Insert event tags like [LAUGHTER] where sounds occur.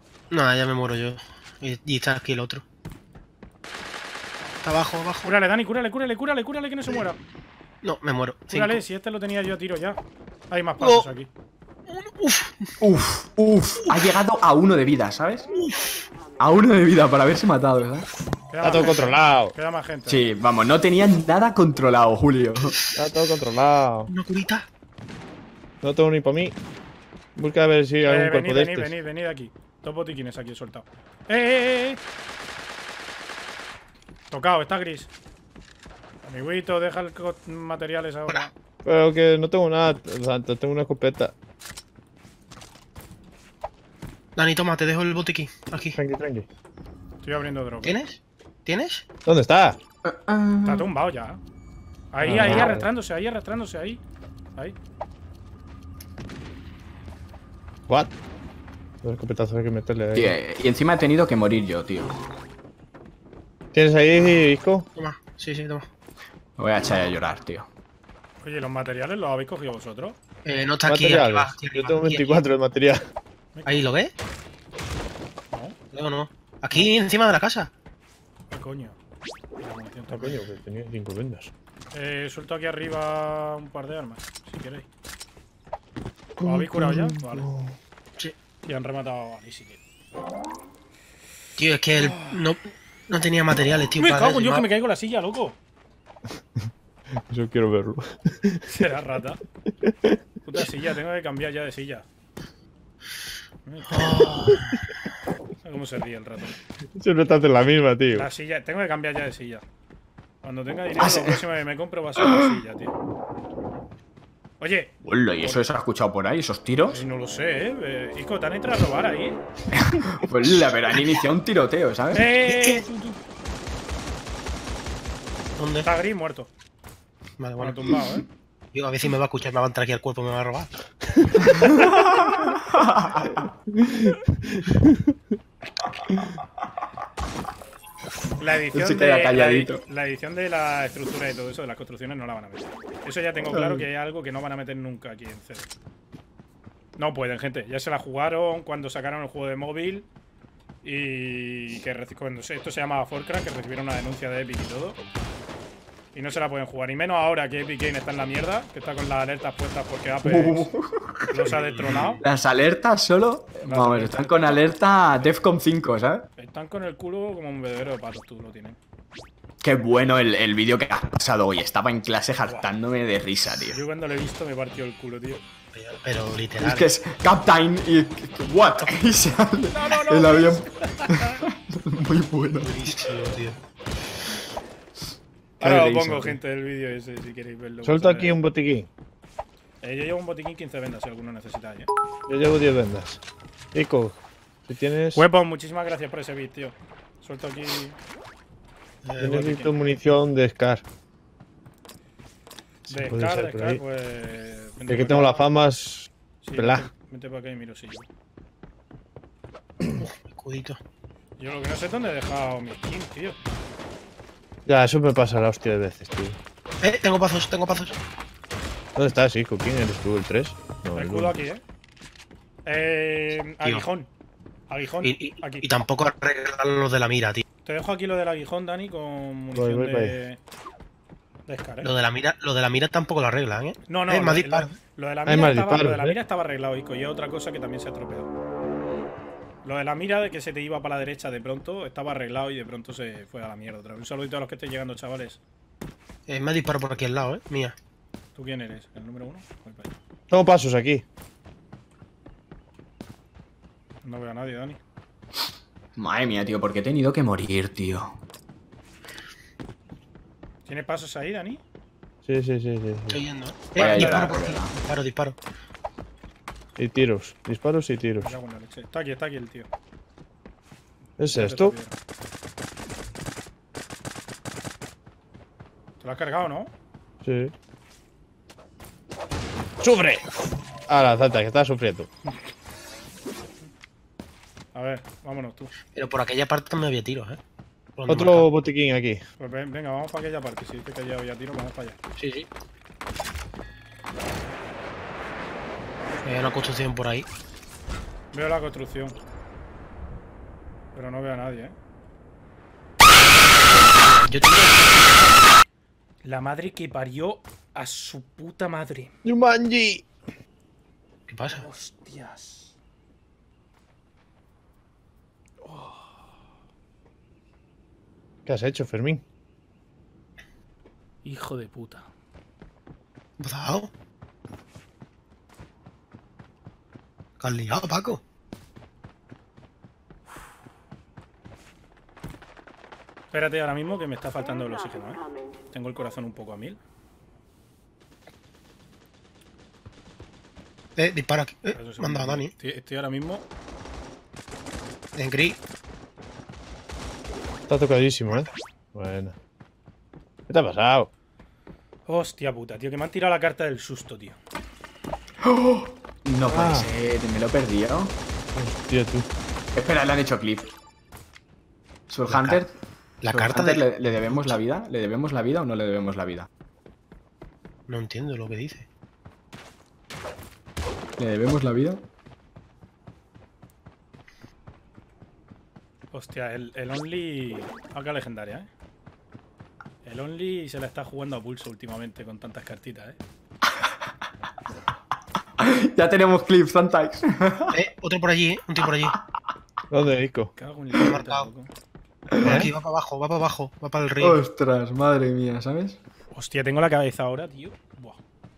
No, ya me muero yo. Y, y está aquí el otro. Está abajo, abajo. Cúrale, Dani, cúrale, cúrale, cúrale, cúrale, que no se muera. No, me muero. Cinco. Cúrale, si este lo tenía yo a tiro ya. Hay más pasos Oh. aquí. Uf, Uf, uf. Ha llegado a uno de vida, ¿sabes? A uno de vida para haberse matado, ¿verdad? Queda Está todo gente. controlado. Queda más gente. Sí, vamos, no tenían nada controlado, Julio. Está todo controlado. una curita. No tengo ni para mí. Busca a ver si hay Eh, algún venid, cuerpo de venid, estos. venid, venid aquí. Dos botiquines aquí he soltado. ¡Eh, eh, eh! Tocado, está gris. Amiguito, deja el co- materiales ahora. Pero que no tengo nada, Santo. Tengo una escopeta. Dani, toma, te dejo el botiquín. Aquí. Tranqui, tranqui. Estoy abriendo droga. ¿Tienes? ¿Tienes? ¿Dónde está? Está tumbado ya. Ahí, Ah, ahí, vale. arrastrándose, ahí, arrastrándose, ahí. Ahí. What? Los escopetazos hay que meterle ahí. Tío, y encima he tenido que morir yo, tío. ¿Tienes ahí, Isco? Toma. Sí, sí, toma. Me voy a echar a llorar, tío. Oye, ¿los materiales los habéis cogido vosotros? Eh, no está aquí, aquí va, aquí Yo tengo aquí, 24 de material. Ahí, ¿lo ves? No. No, no. Aquí encima de la casa. ¿Qué coño? Ah, está- coño, que tenía 5 vendas. Eh, suelto aquí arriba un par de armas, si queréis. ¿Os habéis curado ya? Vale. Sí. Y han rematado a. Tío, es que él no, no tenía materiales, tío. Me cago en Dios que me caigo en la silla, loco. [LAUGHS] Yo quiero verlo. [LAUGHS] Será rata. Puta silla, tengo que cambiar ya de silla. Mira ¿Cómo se ríe el rato? Siempre estás en la misma, tío. La silla, tengo que cambiar ya de silla. Cuando tenga dinero, lo próximo que me compro va a ser la silla, tío. Oye, Hola, ¿y eso se ha escuchado por ahí? ¿Esos tiros? eh, no lo sé, ¿eh? eh Ico, te han entrado a robar ahí. [LAUGHS] Hola, pero han iniciado un tiroteo, ¿sabes? ¡Eh! tú, tú. ¿Dónde? Está gris muerto. Vale, Bueno, bueno. tumbado, ¿eh? Digo, a ver si me va a escuchar, me va a entrar aquí al cuerpo y me va a robar. [LAUGHS] La edición, de, la, calladito. la edición de la estructura y todo eso, de las construcciones, no la van a meter. Eso ya tengo claro que es algo que no van a meter nunca aquí en CD. No pueden, gente. Ya se la jugaron cuando sacaron el juego de móvil. Y que cuando esto se llama Forcraft, que recibieron una denuncia de Epic y todo. Y no se la pueden jugar. Y menos ahora que Epic Games está en la mierda, que está con las alertas puestas porque Apex los [LAUGHS] ha destronado. Las alertas solo. Vamos, alertas. están con alerta Defcon 5, ¿sabes? Están con el culo como un bebedero de patos, tú lo tienes. Qué bueno el, el vídeo que has pasado hoy. Estaba en clase hartándome de risa, tío. Yo cuando lo he visto me partió el culo, tío. Pero, pero literal. Es que es Captain y. ¿What? [LAUGHS] Y sale No, no, no, el avión. [LAUGHS] Muy bueno. Buenísimo, tío. Ahora lo pongo, gente, el vídeo ese, si queréis verlo. Suelto Pues, aquí un botiquín. eh, yo llevo un botiquín 15 vendas si alguno necesita. ¿eh? Yo llevo 10 vendas. Ico, si tienes. Huepon, muchísimas gracias por ese beat, tío. Suelto aquí. Eh, yo necesito munición de Scar. De Scar, de Scar, pues. Es que tengo las famas. Sí, pelá. Vente, vente para acá y miro si. [COUGHS] Escudito. Yo lo que no sé es dónde he dejado mi skin, tío. Ya, eso me pasa la hostia de veces, tío. Eh, tengo pazos, tengo pazos. ¿Dónde estás, Ico? ¿Quién eres tú? ¿El 3? No, El el culo aquí, ¿eh? Eh. Aguijón. Aguijón. Y, y- aquí. y tampoco arreglan los de la mira, tío. Te dejo aquí lo del aguijón, Dani, con munición voy de. De Scar, ¿eh? Lo de la mira, lo de la mira tampoco lo arreglan, ¿eh. No, no, Eh, lo, más lo- disparo. lo de la mira, estaba, lo de la ¿eh? mira estaba arreglado, Ico, y es otra cosa que también se ha estropeado. Lo de la mira de que se te iba para la derecha de pronto estaba arreglado y de pronto se fue a la mierda otra vez. Un saludito a los que estén llegando, chavales. Eh, me ha disparado por aquí al lado, ¿eh? Mía. ¿Tú quién eres? ¿El número uno? Voy para allá. Tengo pasos aquí. No veo a nadie, Dani. Madre mía, tío, ¿por qué he tenido que morir, tío? ¿Tienes pasos ahí, Dani? Sí, sí, sí, sí. Estoy yendo. ¿eh? Eh, disparo por aquí. Disparo, disparo. Y tiros. Disparos y tiros. Me cago en la leche. Está aquí, está aquí el tío. ¿Es esto? ¿Te lo has cargado, no? Sí. ¡Sufre! A la zata, que está sufriendo. A ver, vámonos tú. Pero por aquella parte también había tiros, ¿eh? Otro botiquín aquí. Pues ven- venga, vamos para aquella parte. Si dices que ya había tiro, vamos para allá. Sí, sí. Hay una construcción por ahí. Veo la construcción. Pero no veo a nadie, ¿eh? Yo tengo. La madre que parió a su puta madre. ¡Yumanji! ¿Qué pasa? Hostias. ¿Qué has hecho, Fermín? Hijo de puta. ¿Qué has liado, Paco? Espérate ahora mismo que me está faltando el oxígeno, ¿eh? Tengo el corazón un poco a mil. Eh, dispara aquí. Eh, manda a. Dani. Estoy, estoy ahora mismo. En gris. Está tocadísimo, ¿eh? Bueno. ¿Qué te ha pasado? Hostia puta, tío, que me han tirado la carta del susto, tío. No puede Ah. ser, me lo he perdido. Tío, tú. Espera, le han hecho clip. Surhunter. La carta Surhunter, de. ¿le, ¿le debemos la vida? ¿Le debemos la vida o no le debemos la vida? No entiendo lo que dice. ¿Le debemos la vida? Hostia, el, el Only. Acá legendaria, ¿eh? El Only se la está jugando a pulso últimamente con tantas cartitas, ¿eh? [LAUGHS] ya tenemos clips, Zantax. Eh, otro por allí, eh. Un tío por allí. ¿Dónde, Ico? Por ¿Eh? aquí, va para abajo, va para abajo. Va para el río. Ostras, madre mía, ¿sabes? Hostia, tengo la cabeza ahora, tío. Buah.